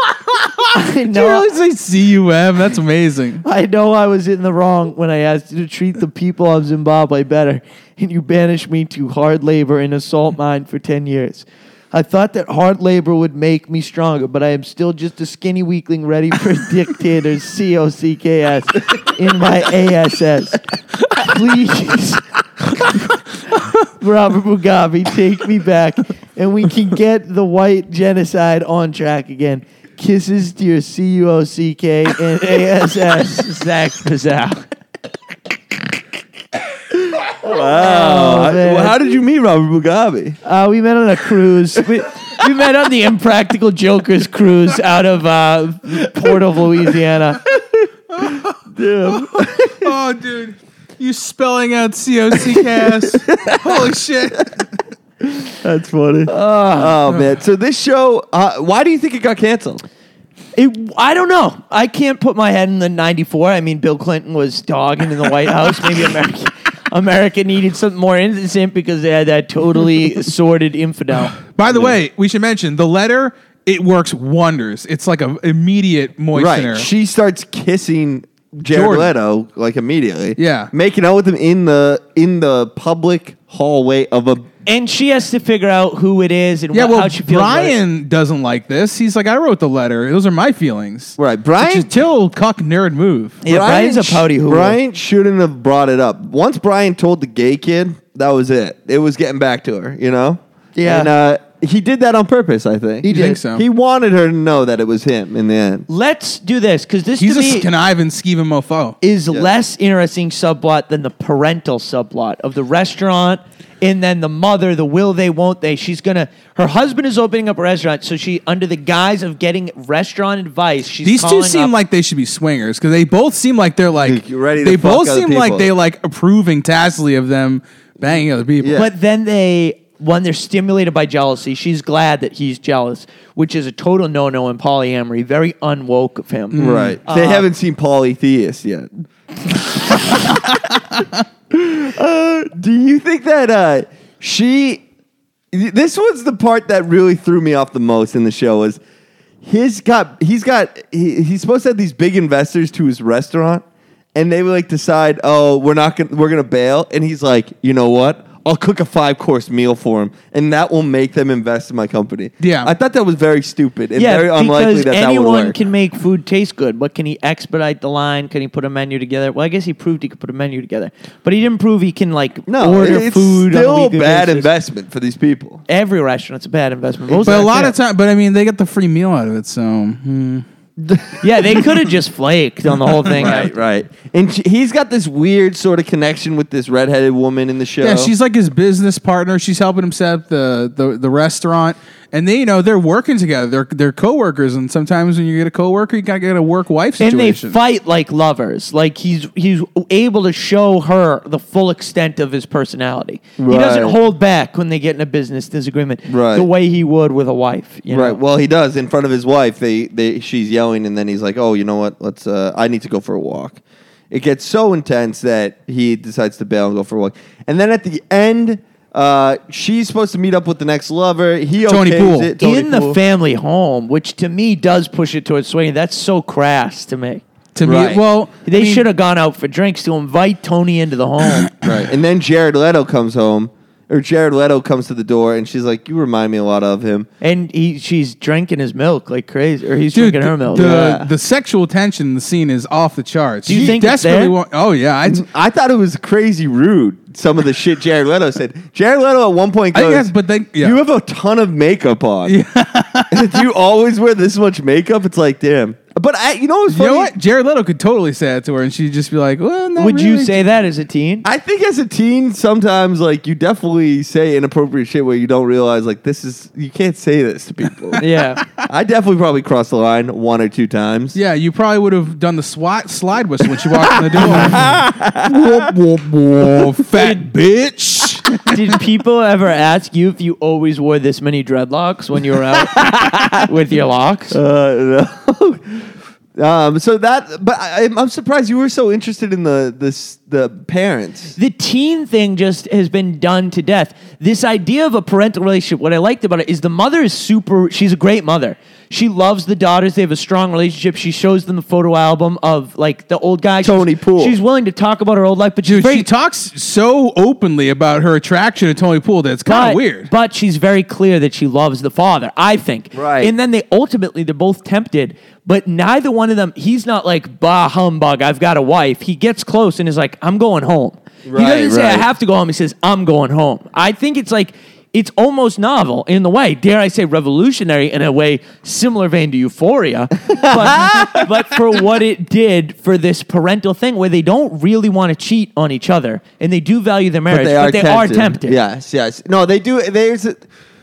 I Did you know. really say cum? That's amazing. I know I was in the wrong when I asked you to treat the people of Zimbabwe better, and you banished me to hard labor in a salt mine for 10 years. I thought that hard labor would make me stronger, but I am still just a skinny weakling ready for dictators, C O C K S, in my ASS. Please, Robert Mugabe, take me back, and we can get the white genocide on track again. Kisses to your C U O C K and ASS, Zach Pizzow. Wow. Oh, I- man. well, how did you meet Robert Mugabe? Uh, we met on a cruise. We, we met on the Impractical Jokers cruise out of uh, Port of Louisiana. Oh, dude. You spelling out COCKS. Holy shit. That's funny. oh, uh. man. So this show, uh, why do you think it got canceled? It, I don't know. I can't put my head in the 94. I mean, Bill Clinton was dogging in the White House. Maybe America, America needed something more innocent because they had that totally sordid infidel. By the way, we should mention the letter, it works wonders. It's like a immediate moistener. She starts kissing Jared Jordan. Leto like immediately. Yeah. making out with him in the in the public hallway of a. And she has to figure out who it is and Yeah, what, how well, she feels. about it. Brian doesn't like this. He's like, I wrote the letter. Those are my feelings. Right, Brian- Which is still cuck nerd move. Yeah, Brian's a sh- pouty hooer. Brian shouldn't have brought it up. Once Brian told the gay kid, that was it. It was getting back to her, you know. Yeah. and uh, he did that on purpose. I think You did. think so? He wanted her to know that it was him in the end. Let's do this because this He's to a me conniving, scheming mofo. is less interesting subplot than the parental subplot of the restaurant and then the mother, the will they, won't they. She's gonna. Her husband is opening up a restaurant, so she, under the guise of getting restaurant advice, she's These two calling seem up- like they should be swingers because they both seem like they're like You're ready to they fuck both other seem like people. they like approving tacitly of them banging other people. Yeah. But then they, when they're stimulated by jealousy, she's glad that he's jealous, which is a total no no in polyamory. Very unwoke of him. Mm-hmm. Right, they haven't seen polytheist yet. Uh, do you think that uh, she? This was the part that really threw me off the most in the show was he's got he's got he, he's supposed to have these big investors to his restaurant, and they would like decide, oh, we're not gonna we're gonna bail, and he's like, you know what? I'll cook a five course meal for him, and that will make them invest in my company. Yeah. I thought that was very stupid and Yeah, very unlikely because that that would anyone work. can make food taste good, but can he expedite the line? Can he put a menu together? Well, I guess he proved he could put a menu together, but he didn't prove he can like no, order it's food. on a still weekly bad basis. investment for these people. Every restaurant's a bad investment. What was But a that? lot of time, but I mean, they get the free meal out of it, so hmm. yeah, they could have just flaked on the whole thing. Right, right. And she, he's got this weird sort of connection with this redheaded woman in the show. yeah, she's like his business partner. She's helping him set up the, the, the restaurant, and they you know they're working together. They're they're coworkers, and sometimes when you get a coworker, you gotta get a work wife And they situation. fight like lovers. Like he's he's able to show her the full extent of his personality. He doesn't Right. hold back when they get in a business disagreement Right. the way he would with a wife. you right. know? Well, he does in front of his wife. They, they, she's yelling, and then he's like, "Oh, you know what? Let's. Uh, I need to go for a walk." It gets so intense that he decides to bail and go for a walk. And then at the end, uh, she's supposed to meet up with the next lover. He Tony okays Poole. it. Tony in Poole. the family home, which to me does push it towards swinging. That's so crass to me. to Right. me, well, They should have gone out for drinks to invite Tony into the home. Right. And then Jared Leto comes home, or Jared Leto comes to the door, and she's like, "You remind me a lot of him." and he, she's drinking his milk like crazy, or he's Dude, drinking her the, milk. the, Yeah. the sexual tension in the scene is off the charts. Do you She think it's desperately there? want- Oh yeah, I, I thought it was crazy rude. Some of the shit Jared Leto said. Jared Leto at one point I goes, guess, but then yeah. "You have a ton of makeup on. Do you always wear this much makeup?" It's like, damn. But I, you know what's You funny? know what? Jared Leto could totally say that to her, and she'd just be like, "Well, not Would you really." say that as a teen? I think as a teen, sometimes like you definitely say inappropriate shit where you don't realize like this is you can't say this to people. yeah. I definitely probably crossed the line one or two times. Yeah, you probably would have done the SWAT slide whistle when she walked in the door. whoop, whoop, whoop, fat bitch. Did people ever ask you if you always wore this many dreadlocks when you were out with your locks? Uh, no. um, so that, but I, I'm- I'm surprised you were so interested in the this the parents. the teen thing just has been done to death. This idea of a parental relationship, what I liked about it is the mother is super, she's a great mother. She loves the daughters. They have a strong relationship. She shows them the photo album of like the old guy. Tony she's, Poole. She's willing to talk about her old life, but she's Dude, very she talks so openly about her attraction to Tony Poole that it's kind but- of weird. But she's very clear that she loves the father, I think. Right. And then they ultimately they're both tempted, but neither one of them he's not like bah humbug, I've got a wife. He gets close and is like, I'm going home. he Right, doesn't say I right. have to go home. He says, I'm going home. I think it's like it's almost novel in the way, dare I say, revolutionary in a way similar vein to Euphoria, but, but for what it did for this parental thing, where they don't really want to cheat on each other and they do value their marriage, but they, are, tempted. Yes, yes. No, they do. There's a,